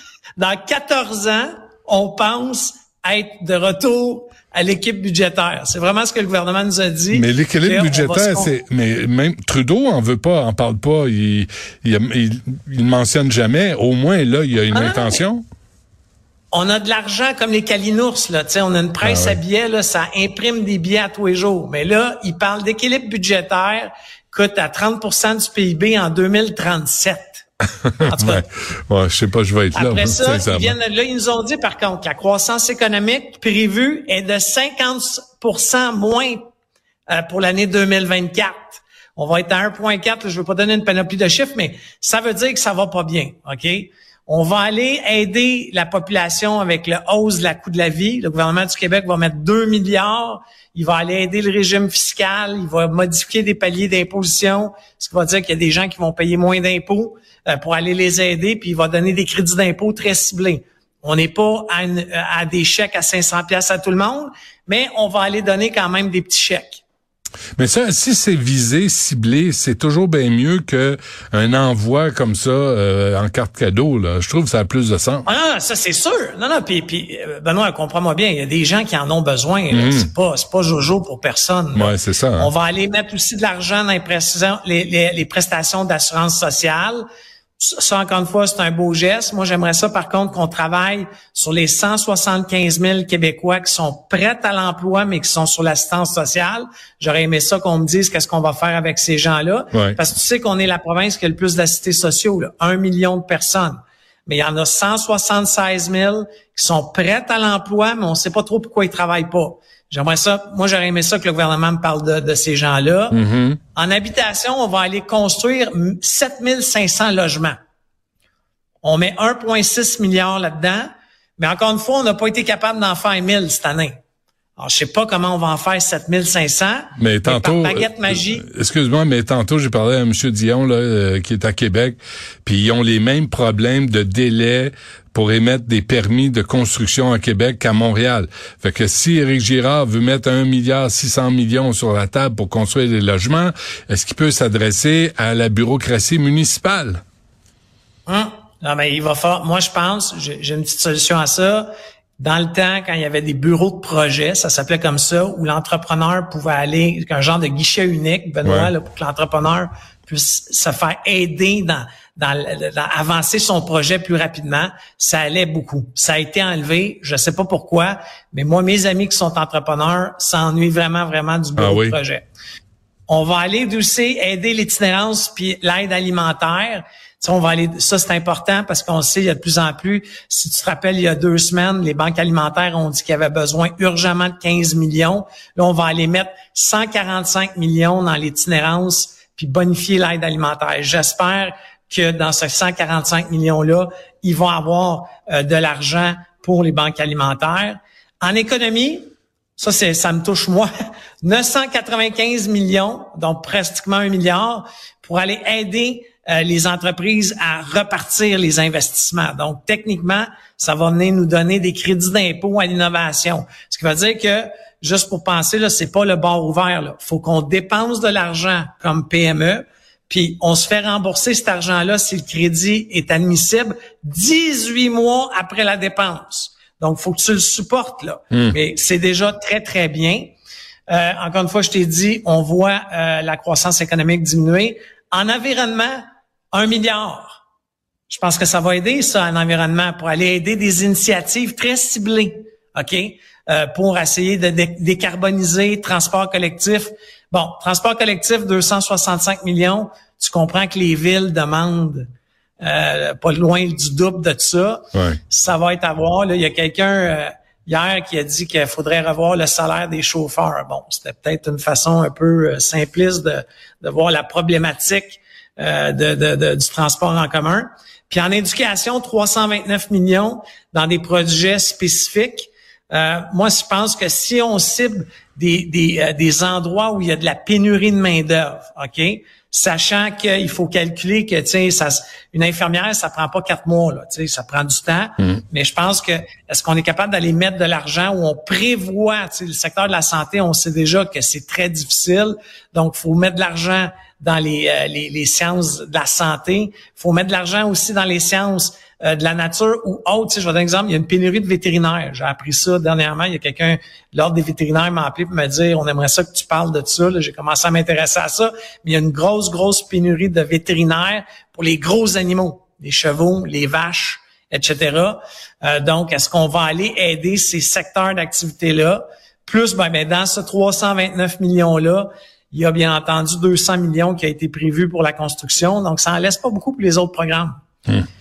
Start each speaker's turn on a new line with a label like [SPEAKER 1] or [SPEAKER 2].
[SPEAKER 1] dans 14 ans, on pense être de retour à l'équipe budgétaire. C'est vraiment ce que le gouvernement nous a dit.
[SPEAKER 2] Mais l'équilibre budgétaire, c'est mais même Trudeau en veut pas, en parle pas, il il, il, mentionne jamais. Au moins là, il y a une ah, intention.
[SPEAKER 1] On a de l'argent comme les calinours là, tu sais, on a une presse ah à billets là, ça imprime des billets à tous les jours. Mais là, il parle d'équilibre budgétaire, coûte à 30% du PIB en 2037.
[SPEAKER 2] ouais. je sais pas, je vais être
[SPEAKER 1] là. Après ça, ils viennent, là, ils nous ont dit, par contre, la croissance économique prévue est de 50% moins euh, pour l'année 2024. On va être à 1,4. Je veux pas donner une panoplie de chiffres, mais ça veut dire que ça va pas bien, OK? On va aller aider la population avec le hausse de la coût de la vie. Le gouvernement du Québec va mettre 2 milliards. Il va aller aider le régime fiscal. Il va modifier des paliers d'imposition, ce qui va dire qu'il y a des gens qui vont payer moins d'impôts. Euh, pour aller les aider, puis il va donner des crédits d'impôt très ciblés. On n'est pas à, des chèques à 500 pièces à tout le monde, mais on va aller donner quand même des petits chèques.
[SPEAKER 2] Mais ça, si c'est visé, ciblé, c'est toujours bien mieux que un envoi comme ça euh, en carte cadeau. Là. Je trouve que ça a plus de sens.
[SPEAKER 1] Ah ça c'est sûr. Non, non, puis, puis euh, Benoît, comprends-moi bien, il y a des gens qui en ont besoin. Mm. C'est pas c'est pas jojo pour personne.
[SPEAKER 2] Ouais, c'est ça. Hein.
[SPEAKER 1] On va aller mettre aussi de l'argent dans les, les, les prestations d'assurance sociale. Ça, encore une fois, c'est un beau geste. Moi, j'aimerais ça, par contre, qu'on travaille sur les 175 000 Québécois qui sont prêts à l'emploi, mais qui sont sur l'assistance sociale. J'aurais aimé ça qu'on me dise qu'est-ce qu'on va faire avec ces gens-là. Parce que tu sais qu'on est la province qui a le plus d'assistés sociaux, là, un million de personnes. Mais il y en a 176 000 qui sont prêts à l'emploi, mais on ne sait pas trop pourquoi ils travaillent pas. J'aimerais ça, moi j'aurais aimé ça que le gouvernement me parle de, ces gens-là. Mm-hmm. En habitation, on va aller construire 7500 logements. On met 1,6 milliard là-dedans, mais encore une fois, on n'a pas été capable d'en faire 1000 cette année. Alors, je sais pas comment on va en faire 7500.
[SPEAKER 2] Mais tantôt,
[SPEAKER 1] baguette magie.
[SPEAKER 2] Euh, excuse-moi, mais tantôt, j'ai parlé à M. Dion, là, euh, qui est à Québec, puis ils ont les mêmes problèmes de délai pour émettre des permis de construction à Québec qu'à Montréal. Fait que si Éric Girard veut mettre un milliard 600 millions sur la table pour construire des logements, est-ce qu'il peut s'adresser à la bureaucratie municipale?
[SPEAKER 1] Hum? Non, mais il va faire. Moi, je pense, j'ai une petite solution à ça. dans le temps, quand il y avait des bureaux de projet, ça s'appelait comme ça, où l'entrepreneur pouvait aller, un genre de guichet unique, Benoît, là, pour que l'entrepreneur puisse se faire aider dans, dans, avancer son projet plus rapidement, ça allait beaucoup. Ça a été enlevé, je sais pas pourquoi, mais moi, mes amis qui sont entrepreneurs s'ennuient vraiment, vraiment du bureau ah de projet. On va aller aussi aider l'itinérance puis l'aide alimentaire. Ça, on va aller, ça c'est important parce qu'on sait il y a de plus en plus. Si tu te rappelles, il y a deux semaines, les banques alimentaires ont dit qu'il y avait besoin urgemment de 15 millions. Là, on va aller mettre 145 millions dans l'itinérance puis bonifier l'aide alimentaire. J'espère que dans ces 145 millions-là, ils vont avoir euh, de l'argent pour les banques alimentaires. En économie, ça, c'est, ça me touche moi. 995 millions, donc pratiquement un milliard, pour aller aider euh, les entreprises à repartir les investissements. Donc, techniquement, ça va venir nous donner des crédits d'impôt à l'innovation. Ce qui veut dire que, juste pour penser, là, c'est pas le bord ouvert. Il faut qu'on dépense de l'argent comme PME, puis on se fait rembourser cet argent-là si le crédit est admissible 18 mois après la dépense. Donc, faut que tu le supportes, là. Hmm. Mais c'est déjà très, très bien. Euh, encore une fois, je t'ai dit, on voit euh, la croissance économique diminuer. En environnement, un milliard. Je pense que ça va aider, ça, en environnement, pour aller aider des initiatives très ciblées, OK? Euh, pour essayer de décarboniser transport collectif. Bon, transport collectif, 265 millions. Tu comprends que les villes demandent euh, pas loin du double de ça. Ça va être à voir. Là. Il y a quelqu'un euh, hier qui a dit qu'il faudrait revoir le salaire des chauffeurs. Bon, c'était peut-être une façon un peu euh, simpliste de, de voir la problématique de, de, du transport en commun. Puis en éducation, 329 millions dans des projets spécifiques. Moi, je pense que si on cible des, des, des endroits où il y a de la pénurie de main-d'œuvre, OK? sachant qu'il faut calculer que, tu sais, ça, une infirmière, ça prend pas quatre mois, là, tu sais, ça prend du temps. Mm. Mais je pense que, est-ce qu'on est capable d'aller mettre de l'argent où on prévoit, tu sais, le secteur de la santé, on sait déjà que c'est très difficile. Donc, faut mettre de l'argent dans les, euh, les, les, sciences de la santé. faut mettre de l'argent aussi dans les sciences euh, de la nature ou autre. Tu sais, je vais donner un exemple, il y a une pénurie de vétérinaires. J'ai appris ça dernièrement. Il y a quelqu'un, l'ordre des vétérinaires m'a appelé pour me dire, on aimerait ça que tu parles de ça. J'ai commencé à m'intéresser à ça. Mais il y a une grosse, grosse pénurie de vétérinaires pour les gros animaux, les chevaux, les vaches, etc. Euh, donc, est-ce qu'on va aller aider ces secteurs d'activité-là? Plus, ben, ben, dans ce 329 millions-là, il y a bien entendu 200 millions qui a été prévu pour la construction. Donc, ça en laisse pas beaucoup pour les autres programmes. Hmm.